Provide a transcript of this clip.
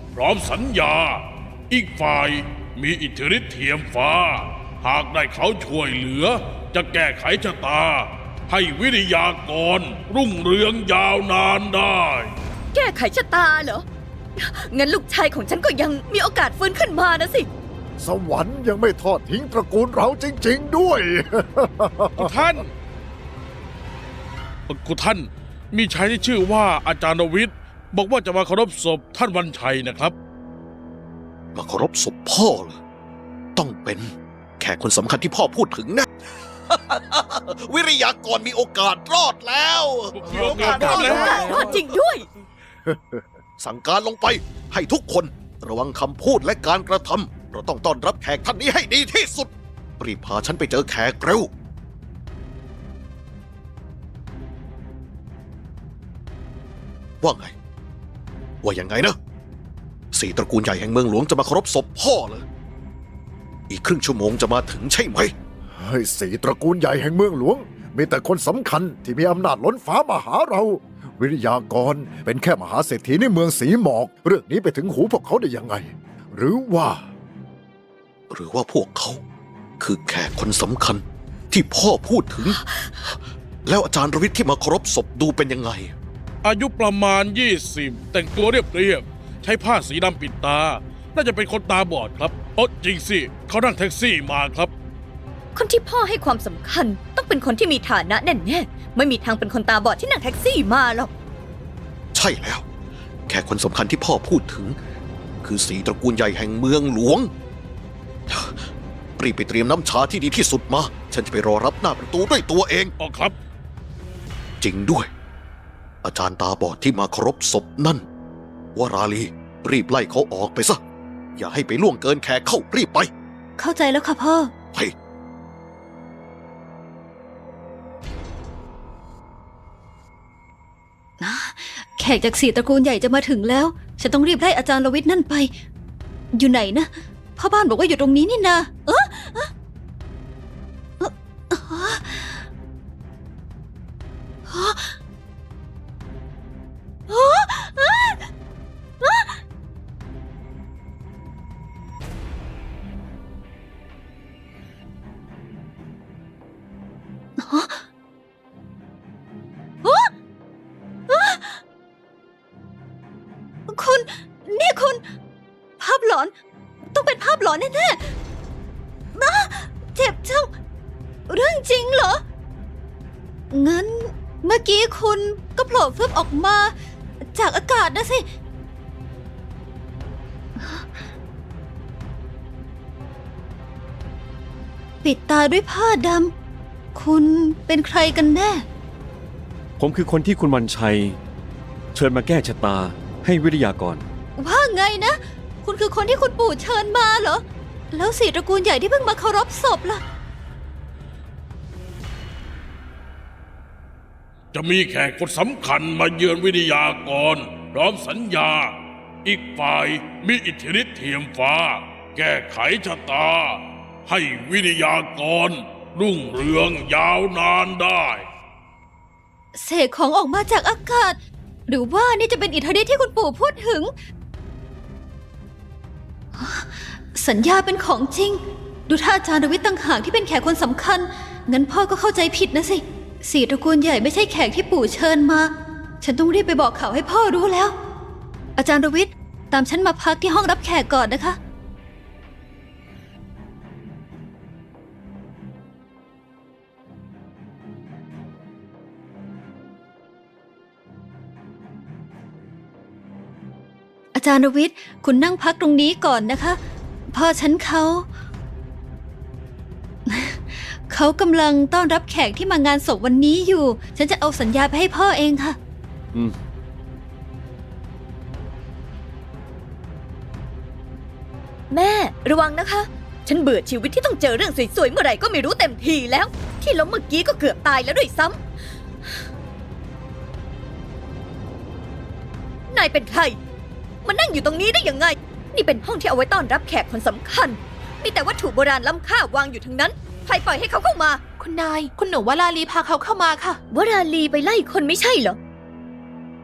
พร้อมสัญญา อีกฝ่าย มีอิทธิฤทธิ์เทียมฟ้า หากได้เขาช่วยเหลือ จะแก้ไขชะตา ให้วิทยากรรุ่งเรืองยาวนานได้ แก้ไขชะตาเหรอ งั้นลูกชายของฉันก็ยังมีโอกาสฟื้นขึ้นมานะสิ สวรรค์ยังไม่ทอดทิ้งตระกูลเราจริง ๆ ด้วยคุณท่านคุณท่านมีชายที่ชื่อว่าอาจารย์รวิทย์บอกว่าจะมาเคารพศพท่านวันชัยนะครับ มาเคารพศพพ่อเหรอต้องเป็นแขกคนสำคัญที่พ่อพูดถึงนะ วิริยากรมีโอกาสรอดแล้ว มีโอกาสรอดแล้วรอดจริงด้วย สั่งการลงไปให้ทุกคนระวังคำพูดและการกระทำเราต้องต้อนรับแขกท่านนี้ให้ดีที่สุด รีบพาฉันไปเจอแขกเร็ว ว่าไง ว่ายังไงนะ สี่ตระกูลใหญ่แห่งเมืองหลวงจะมาเคารพศพพ่อเลย อีกครึ่งชั่วโมงจะมาถึงใช่ไหม เฮ้ยสีตระกูลใหญ่แห่งเมืองหลวง มีแต่คนสำคัญที่มีอำนาจล้นฟ้ามาหาเรา วิริยากรเป็นแค่มหาเศรษฐีในเมืองสีหมอก เรื่องนี้ไปถึงหูพวกเขาได้ยังไง หรือว่า หรือว่าพวกเขา คือแขกคนสำคัญที่พ่อพูดถึง แล้วอาจารย์รวิทย์ที่มาเคารพศพดูเป็นยังไง อายุประมาณ 20 แต่งตัวเรียบๆ ใช้ผ้าสีดำปิดตา น่าจะเป็นคนตาบอดครับโอ้จริงสิ เขานั่งแท็กซี่มาครับ คนที่พ่อให้ความสำคัญต้องเป็นคนที่มีฐานะแน่ๆไม่มีทางเป็นคนตาบอดที่นั่งแท็กซี่มาหรอก ใช่แล้ว แขกคนสำคัญที่พ่อพูดถึง คือสีตระกูลใหญ่แห่งเมืองหลวง รีบไปเตรียมน้ำชาที่ดีที่สุดมา ฉันจะไปรอรับหน้าประตูด้วยตัวเอง อ๋อครับ จริงด้วย อาจารย์ตาบอดที่มาเคารพศพนั่น วราลี รีบไล่เขาออกไปซะ อย่าให้ไปล่วงเกินแขกเข้ารีบไป เข้าใจแล้วค่ะพ่อ ไป แขกจากสี่ตระกูลใหญ่จะมาถึงแล้ว ฉันต้องรีบไล่อาจารย์ลวิทย์นั่นไป อยู่ไหนนะ พ่อบ้านบอกว่าอยู่ตรงนี้นี่นาเออเอ๊ะเอ๊ะเอ๊ะเอ๊ะเอ๊ คุณ นี่คุณ ภาพหลอน ต้องเป็นภาพหลอนแน่ๆนะเจ็บจังเรื่องจริงเหรอ งั้นเมื่อกี้คุณก็โผล่ฟึบออกมา จากอากาศนะสิ ปิดตาด้วยผ้าดำ คุณเป็นใครกันแน่ ผมคือคนที่คุณวันชัย เชิญมาแก้ชะตา ให้วิทยากร ว่าไงนะ คุณคือคนที่คุณปู่เชิญมาเหรอ แล้วสี่ตระกูลใหญ่ที่เพิ่งมาเคารพศพล่ะ จะมีแขกคนสำคัญมาเยือนวิทยากร พร้อมสัญญา อีกฝ่ายมีอิทธิฤทธิ์เทียมฟ้า แก้ไขชะตา ให้วิทยากร รุ่งเรืองยาวนานได้ เสกของออกมาจากอากาศ หรือว่านี่จะเป็นอิทธิฤทธิ์ที่คุณปู่พูดถึง สัญญาเป็นของจริง ดูท่าอาจารย์ดวิทย์ต่างหากที่เป็นแขกคนสำคัญ งั้นพ่อก็เข้าใจผิดนะสิ สี่ตระกูลใหญ่ไม่ใช่แขกที่ปู่เชิญมา ฉันต้องรีบไปบอกข่าวให้พ่อรู้แล้ว อาจารย์ดวิทย์ตามฉันมาพักที่ห้องรับแขกก่อนนะคะ จารย์รวิทย์ คุณนั่งพักตรงนี้ก่อนนะคะ พ่อฉันเขา เขากำลังต้อนรับแขกที่มางานศพวันนี้อยู่ ฉันจะเอาสัญญาไปให้พ่อเองค่ะ อืม แม่ระวังนะคะ ฉันเบื่อชีวิตที่ต้องเจอเรื่องสวยๆเมื่อไหร่ก็ไม่รู้เต็มทีแล้ว ที่ล้มเมื่อกี้ก็เกือบตายแล้วด้วยซ้ำนายเป็นใคร มานั่งอยู่ตรงนี้ได้ยังไง นี่เป็นห้องที่เอาไว้ต้อนรับแขกคนสำคัญ มีแต่วัตถุโบราณล้ำค่าวางอยู่ทั้งนั้น ใครปล่อยให้เขาเข้ามา คุณนาย คุณหนูวลาลีพาเขาเข้ามาค่ะ วราลีไปไล่คนไม่ใช่เหรอ